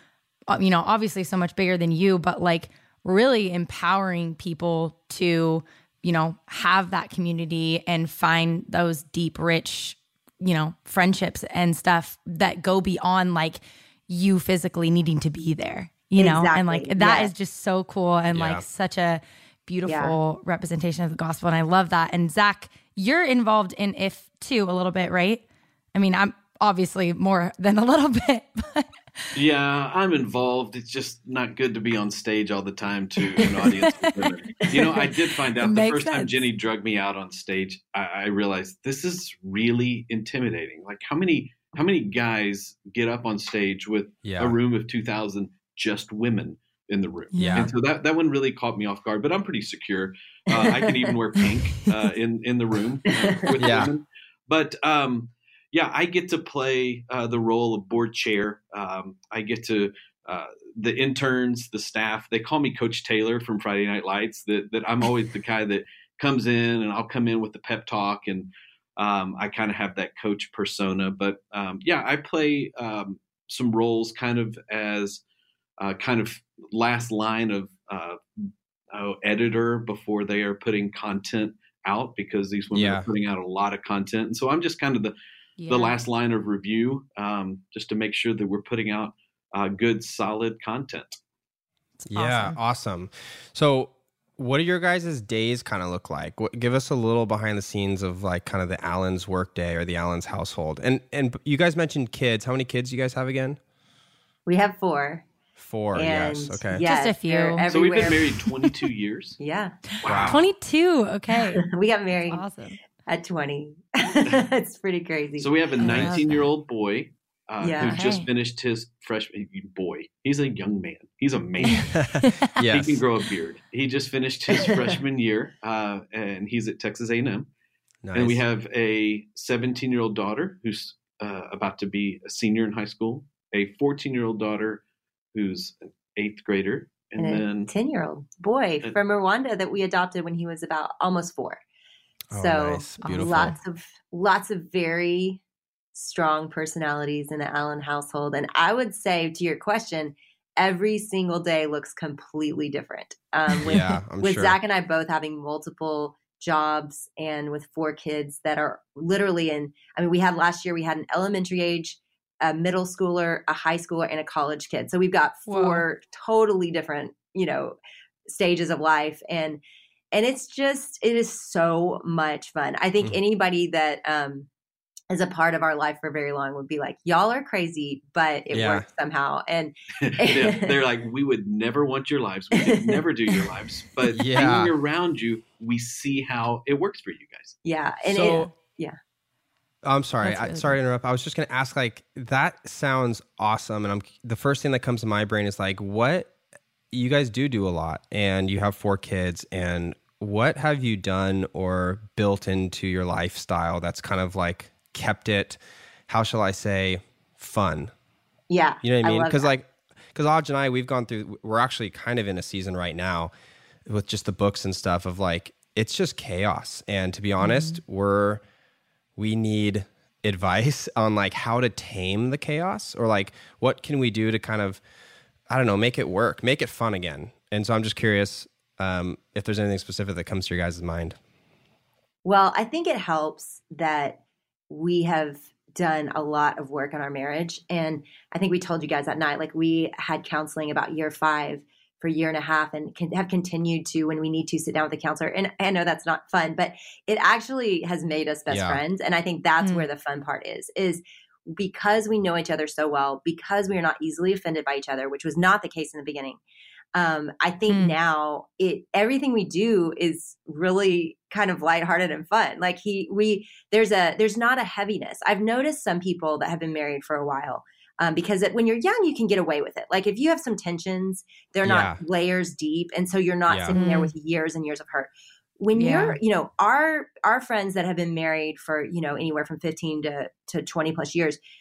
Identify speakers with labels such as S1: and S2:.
S1: uh, you know, obviously so much bigger than you, but like really empowering people to, you know, have that community and find those deep, rich, you know, friendships and stuff that go beyond like you physically needing to be there, you know? And like
S2: Exactly.
S1: that is
S2: Yes.
S1: just so cool and
S3: Yeah.
S1: like such a beautiful representation of the gospel. And I love that. And Zac, you're involved in if too a little bit, right? I mean, I'm obviously more than a little bit, but
S4: Yeah, I'm involved. It's just not good to be on stage all the time to an audience. of women. you know, I did find
S1: It
S4: out the
S1: makes
S4: first time. Jennie drugged me out on stage. I, I realized this is really intimidating. Like how many how many guys get up on stage with
S3: Yeah.
S4: a room of two thousand just women in the room?
S3: Yeah.
S4: And so that that one really caught me off guard. But I'm pretty secure. Uh, I can even wear pink uh, in in the room uh, with
S3: Yeah.
S4: women. But um, yeah, I get to play uh, the role of board chair. Um, I get to uh, the interns, the staff. They call me Coach Taylor from Friday Night Lights. That that I'm always the guy that comes in and I'll come in with the pep talk and um, I kind of have that coach persona. But um, yeah, I play um, some roles kind of as uh, kind of last line of uh, uh, editor before they are putting content out because these women
S3: Yeah.
S4: are putting out a lot of content. And so I'm just kind of the
S1: yeah.
S4: the last line of review um, just to make sure that we're putting out uh, good, solid content.
S3: Yeah, awesome. So, what do your guys' days kind of look like? What, give us a little behind the scenes of like kind of the Allen's workday or the Allen's household. And and you guys mentioned kids. How many kids do you guys have again?
S2: we have four
S3: Four.
S2: and
S3: yes. Okay.
S2: yes,
S1: Just a few.
S2: they're
S4: So we've been married 22 years.
S2: yeah
S3: Wow.
S1: 22. Okay.
S2: we got married
S1: awesome.
S2: At 20 it's pretty crazy
S4: So we have a 19 year old boy uh,
S2: Yeah.
S4: who just finished his freshman boy. He's a young man. He's a man.
S3: yes.
S4: He can grow a beard. He just finished his freshman year, uh, and he's at Texas A&M.
S3: Nice.
S4: And we have a 17 year old daughter who's uh, about to be a senior in high school, a 14 year old daughter who's an eighth grader, and,
S2: and
S4: then
S2: a 10 year old boy
S4: and-
S2: from Rwanda that we adopted when he was about almost four.
S3: Oh,
S2: so
S3: nice. Beautiful.
S2: lots of lots of very strong personalities in the Allen household. And I would say to your question, every single day looks completely different. Um, with
S3: yeah,
S2: with
S3: sure.
S2: Zach and I both having multiple jobs and with four kids that are literally in, I mean, we had last year, we had an elementary age, a middle schooler, a high schooler, and a college kid. So we've got
S1: Whoa.
S2: four totally different, you know, stages of life. And, and it's just, it is so much fun. I think
S3: Mhm.
S2: anybody that, um, is a part of our life for very long would be like, y'all are crazy, but it
S3: Yeah.
S2: works somehow. And
S4: they're, they're like, we would never want your lives. We could never do your lives. But
S3: Yeah.
S4: being around you, we see how it works for you guys.
S2: yeah, and
S3: so,
S2: it, yeah.
S3: I'm sorry. I,
S1: really
S3: sorry to interrupt. I was just going to ask like that sounds awesome and I'm the first thing that comes to my brain is like what you guys do do a lot and you have four kids and what have you done or built into your lifestyle that's kind of like kept it how shall I say fun?
S2: yeah.
S3: You know what I mean? Because like, because Aj and I, we've gone through. We're actually kind of in a season right now with just the books and stuff of like it's just chaos. And to be honest, we're we need advice on like how to tame the chaos or like what can we do to kind of I don't know, make it work, make it fun again. And so I'm just curious um, if there's anything specific that comes to your guys' mind.
S2: Well, I think it helps that we have done a lot of work on our marriage. And I think we told you guys that night, like we had counseling about year five for a year and a half and can have continued to when we need to sit down with a counselor. And I know that's not fun, but it actually has made us best yeah. friends. And I think that's mm. where the fun part is, is because we know each other so well, because we are not easily offended by each other, which was not the case in the beginning. Um, I think mm. now it everything we do is really kind of lighthearted and fun. Like he we there's a there's not a heaviness. I've noticed some people that have been married for a while um, because it, when you're young, you can get away with it. Like if you have some tensions, they're not layers deep, and so you're not yeah. sitting there mm. with years and years of hurt. When yeah. you're, you know, our our friends that have been married for you know anywhere from 15 to to 20 plus years,